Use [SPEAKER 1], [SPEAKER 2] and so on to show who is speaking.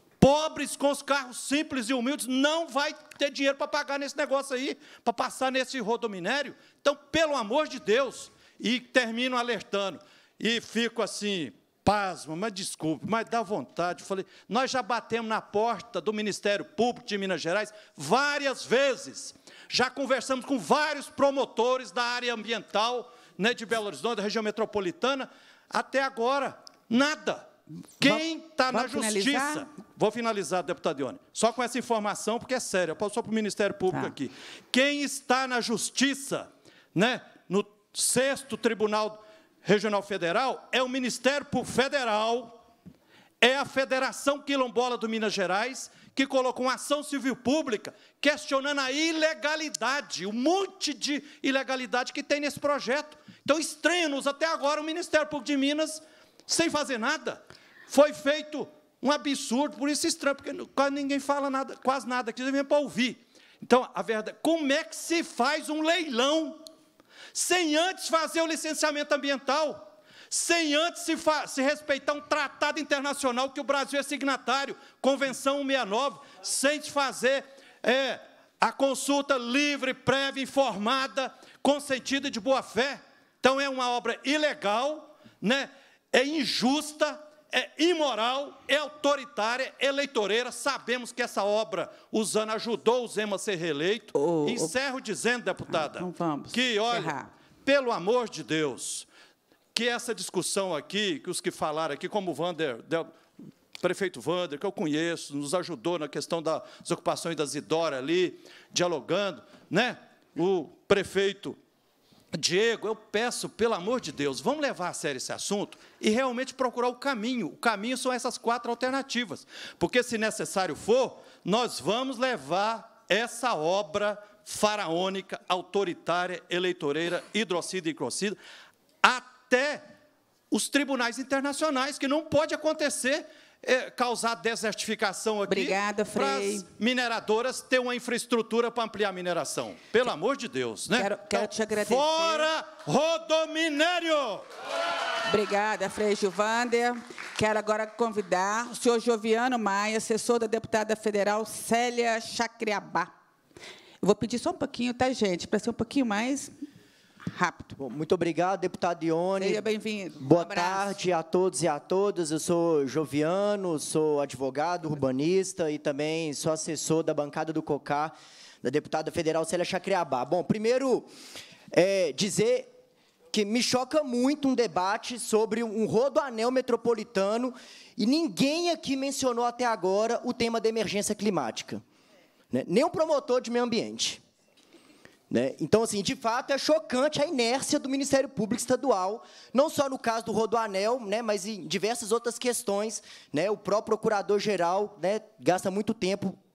[SPEAKER 1] Pobres com os carros simples e humildes não vai ter dinheiro para pagar nesse negócio aí, para passar nesse rodominério. Então, pelo amor de Deus, e termino alertando. E fico assim, pasmo, mas desculpe, mas dá vontade. Falei, nós já batemos na porta do Ministério Público de Minas Gerais várias vezes. Já conversamos com vários promotores da área ambiental né, de Belo Horizonte, da região metropolitana. Até agora, nada. Quem está na justiça. Finalizar? Vou finalizar, deputado Ione. Só com essa informação, porque é sério, eu passo só para o Ministério Público tá. aqui. Quem está na justiça, né, no sexto Tribunal Regional Federal é o Ministério Público Federal, é a Federação Quilombola do Minas Gerais, que colocou uma ação civil pública questionando a ilegalidade, o monte de ilegalidade que tem nesse projeto. Então, estranha-nos até agora o Ministério Público de Minas sem fazer nada. Foi feito um absurdo, por isso estranho, porque quase ninguém fala nada, quase nada aqui, vem para ouvir. Então, a verdade, como é que se faz um leilão sem antes fazer o licenciamento ambiental, sem antes se, se, respeitar um tratado internacional que o Brasil é signatário, Convenção 169, sem fazer é, a consulta livre, prévia, informada, consentida de boa fé. Então é uma obra ilegal, né? é injusta, é imoral, é autoritária, é eleitoreira. Sabemos que essa obra, usando, ajudou o Zema a ser reeleito. Oh, Encerro oh. dizendo, deputada, então vamos que, olha, errar. pelo amor de Deus, que essa discussão aqui, que os que falaram aqui, como o Vander, prefeito Vander, que eu conheço, nos ajudou na questão das ocupações da Zidora ali, dialogando, né? o prefeito Diego, eu peço, pelo amor de Deus, vamos levar a sério esse assunto e realmente procurar o caminho. O caminho são essas quatro alternativas. Porque, se necessário for, nós vamos levar essa obra faraônica, autoritária, eleitoreira, hidrocida e crocida, até os tribunais internacionais, que não pode acontecer é, causar desertificação aqui.
[SPEAKER 2] Obrigada,
[SPEAKER 1] Para
[SPEAKER 2] Frei.
[SPEAKER 1] as mineradoras ter uma infraestrutura para ampliar a mineração. Pelo amor de Deus, né?
[SPEAKER 2] Quero, quero te agradecer.
[SPEAKER 1] Fora rodominério!
[SPEAKER 2] Obrigada, Frei Gilvander. Quero agora convidar o senhor Joviano Maia, assessor da deputada federal Célia Chacriabá. Eu vou pedir só um pouquinho, tá, gente? Para ser um pouquinho mais rápido.
[SPEAKER 3] Bom, muito obrigado, deputado Ione.
[SPEAKER 2] Seja bem-vindo.
[SPEAKER 3] Boa
[SPEAKER 2] Um
[SPEAKER 3] tarde a todos e a todas. Eu sou Joviano, sou advogado, urbanista e também sou assessor da bancada do COCAR, da deputada federal Célia Chacriabá. Bom, primeiro, é, dizer que me choca muito um debate sobre um rodoanel metropolitano e ninguém aqui mencionou até agora o tema da emergência climática. né? Nem o promotor de meio ambiente. Né? Então, assim, de fato, é chocante a inércia do Ministério Público Estadual, não só no caso do Rodoanel, né, mas em diversas outras questões. Né? O próprio Procurador-Geral né, gasta muito tempo